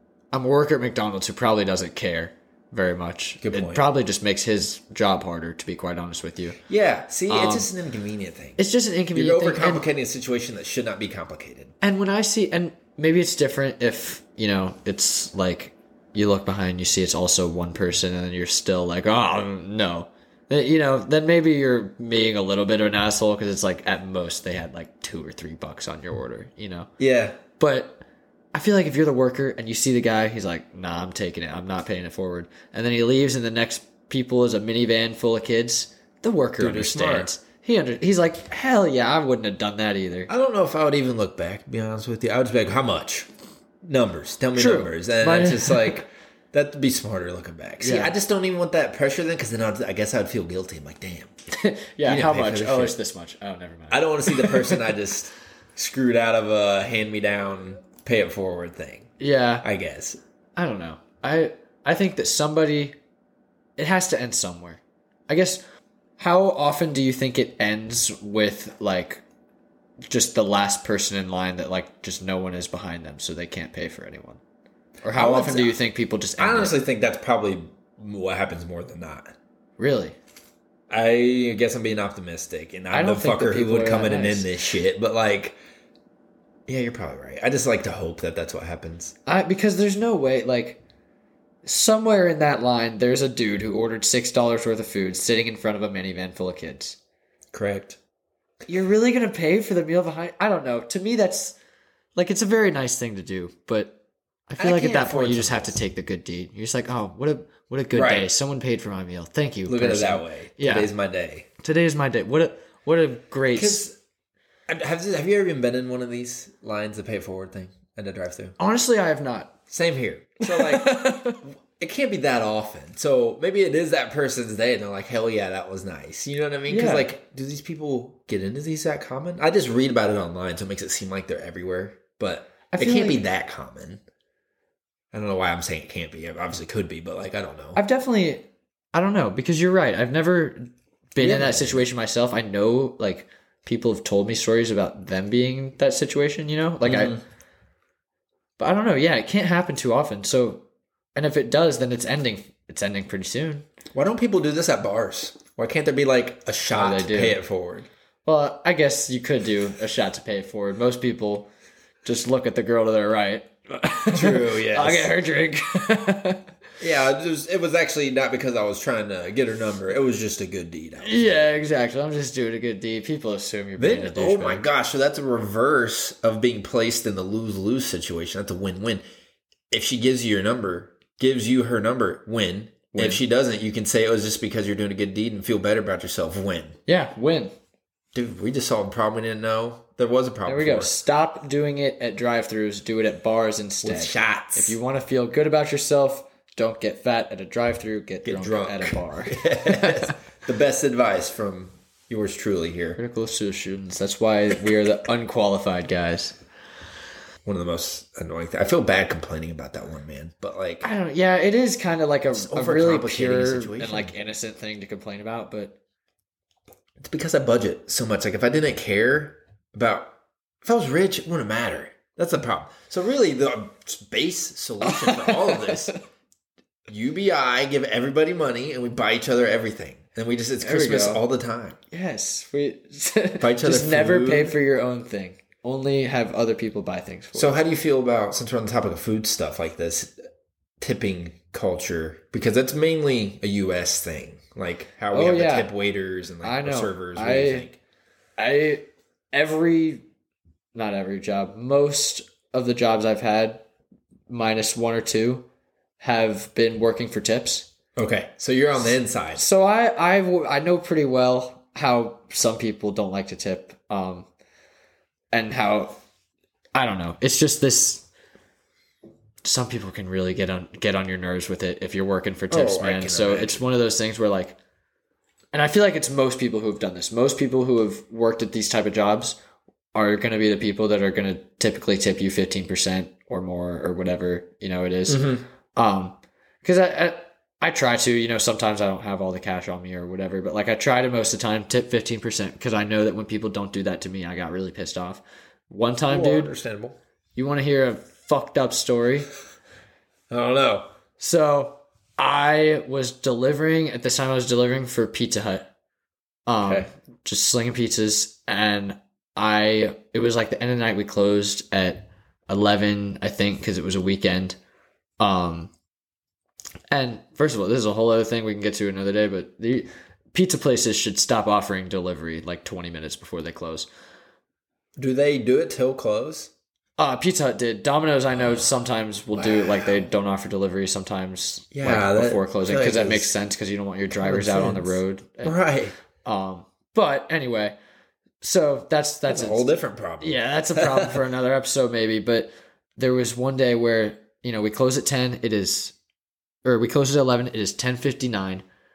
I'm a worker at McDonald's who probably doesn't care very much. Good It point. probably just makes his job harder, to be quite honest with you. Yeah, see, it's just an inconvenient thing. Um, It's just an You're inconvenient thing. and- overcomplicating a situation that should not be complicated. And when I see, and maybe it's different if, you know, it's like you look behind, you see it's also one person, and then you're still like, oh, no. Uh, You know, then maybe you're being a little bit of an asshole because it's like at most they had like two or three bucks on your order, you know? Yeah, But I feel like if you're the worker and you see the guy, he's like, nah, I'm taking it. I'm not paying it forward. And then he leaves, and the next people is a minivan full of kids. The worker you're smart. understands. He under- he's like, hell yeah, I wouldn't have done that either. I don't know if I would even look back. To be honest with you, I would just be like, "How much? Numbers. Tell me True. numbers." And My- it's just like that'd be smarter looking back. See, Yeah. I just don't even want that pressure then, because then I'd, I guess I'd feel guilty. I'm like, "Damn, Yeah, didn't how pay for much? this Oh, shit. it's this much. Oh, never mind. I don't want to see the person I just screwed out of a hand-me-down, pay it forward thing." yeah, I guess. I don't know. I I think that somebody it has to end somewhere. I guess how often do you think it ends with like just the last person in line that like just no one is behind them so they can't pay for anyone? Or I how would often do you think people just I end it? honestly think that's probably what happens more than not. Really? I guess I'm being optimistic, and I'm I don't the think that fucker who people would are come that in and end nice. this shit. But like, yeah, you're probably right. I just like to hope that that's what happens. I because there's no way like somewhere in that line there's a dude who ordered $6 worth of food sitting in front of a minivan full of kids. Correct. You're really gonna pay for the meal behind? I don't know. To me, that's like it's a very nice thing to do, but I feel I like at can't that point afford you just have to take the good deed. You're just like, oh, what a what a good Right. day! Someone paid for my meal. Thank you. Look at it person. that way. Yeah. Today's my day. Today is my day. What a what a great. Because have, have you ever even been in one of these lines, the pay it forward thing at a drive through? Honestly, I have not. Same here. So, like, it can't be that often. So maybe it is that person's day and they're like, hell yeah, that was nice. You know what I mean? Because, Yeah. like, do these people get into these that common? I just read about it online, so it makes it seem like they're everywhere, but I it feel can't be like- that common. I don't know why I'm saying it can't be. It obviously could be, but, like, I don't know. I've definitely. I don't know because you're right. I've never been in Yeah. that situation myself. I know like people have told me stories about them being in that situation. You know, like I. Mhm. But I don't know. Yeah, it can't happen too often. So, and if it does, then it's ending. It's ending pretty soon. Why don't people do this at bars? Why can't there be, like, a shot Oh, they to do. pay it forward? Well, I guess you could do a shot to pay it forward. Most people just look at the girl to their right. True, yes. I'll get her drink. Yeah, it was, it was actually not because I was trying to get her number. It was just a good deed. I was- yeah, exactly. I'm just doing a good deed. People assume you're being a Then, oh douchebag. my gosh, so that's a reverse of being placed in the lose lose situation. That's a win win. If she gives you your number, gives you her number, win. Win. If she doesn't, you can say it was just because you're doing a good deed and feel better about yourself, win. Yeah, win. Dude, we just solved a problem we didn't know. There was a problem. There we go. for us. Stop doing it at drive-throughs. Do it at bars instead. With shots. If you want to feel good about yourself, don't get fat at a drive-through. Get, drunk, drunk. at a bar. the best advice from yours truly here. Critical suicide students. That's why we are the unqualified guys. One of the most annoying things. I feel bad complaining about that one, man. But like I don't. Yeah, it is kind of like a, a really overcomplicating pure situation. and like innocent thing to complain about, but It's because I budget so much. Like if I didn't care about if I was rich, it wouldn't matter. That's the problem. So really, the base solution for all of this: UBI, give everybody money, and we buy each other everything. And we just it's There we Christmas go. all the time. Yes, we other just never pay food. for your own thing. Only have other people buy things for. So how do you feel about since we're on the topic of food stuff like this tipping culture because that's mainly a US thing. Like how we Oh, have yeah. to tip waiters and like I our know. servers. What do you I- think? I every not every job, most of the jobs I've had, minus one or two, have been working for tips. Okay, so you're on the inside. So I I w- I know pretty well how some people don't like to tip, um, and how I don't know. It's just this. Some people can really get on get on your nerves with it if you're working for tips, Oh, I man. can So it's one of those things where like, and I feel like it's most people who have done this. Most people who have worked at these type of jobs are going to be the people that are going to typically tip you fifteen percent or more or whatever you know it is Mhm. um because I, I i try to you know sometimes i don't have all the cash on me or whatever but like i try to most of the time tip 15% because i know that when people don't do that to me i got really pissed off one time Well, dude understandable. you want to hear a fucked up story I don't know. so i was delivering at this time i was delivering for pizza hut um Okay. just slinging pizzas and i it was like the end of the night we closed at 11 i think because it was a weekend um and first of all this is a whole other thing we can get to another day but the pizza places should stop offering delivery like 20 minutes before they close Do they do it till close? uh pizza hut did domino's i Oh, know sometimes will do it like they don't offer delivery sometimes Yeah, like, that- before I closing feel because like that makes it's sense because you don't want your drivers out on the sense. road Right. um but anyway so that's that's, That's a it. whole different problem. Yeah, that's a problem for another episode, maybe. But there was one day where you know we close at ten. It is, or we close at eleven. It is ten fifty nine,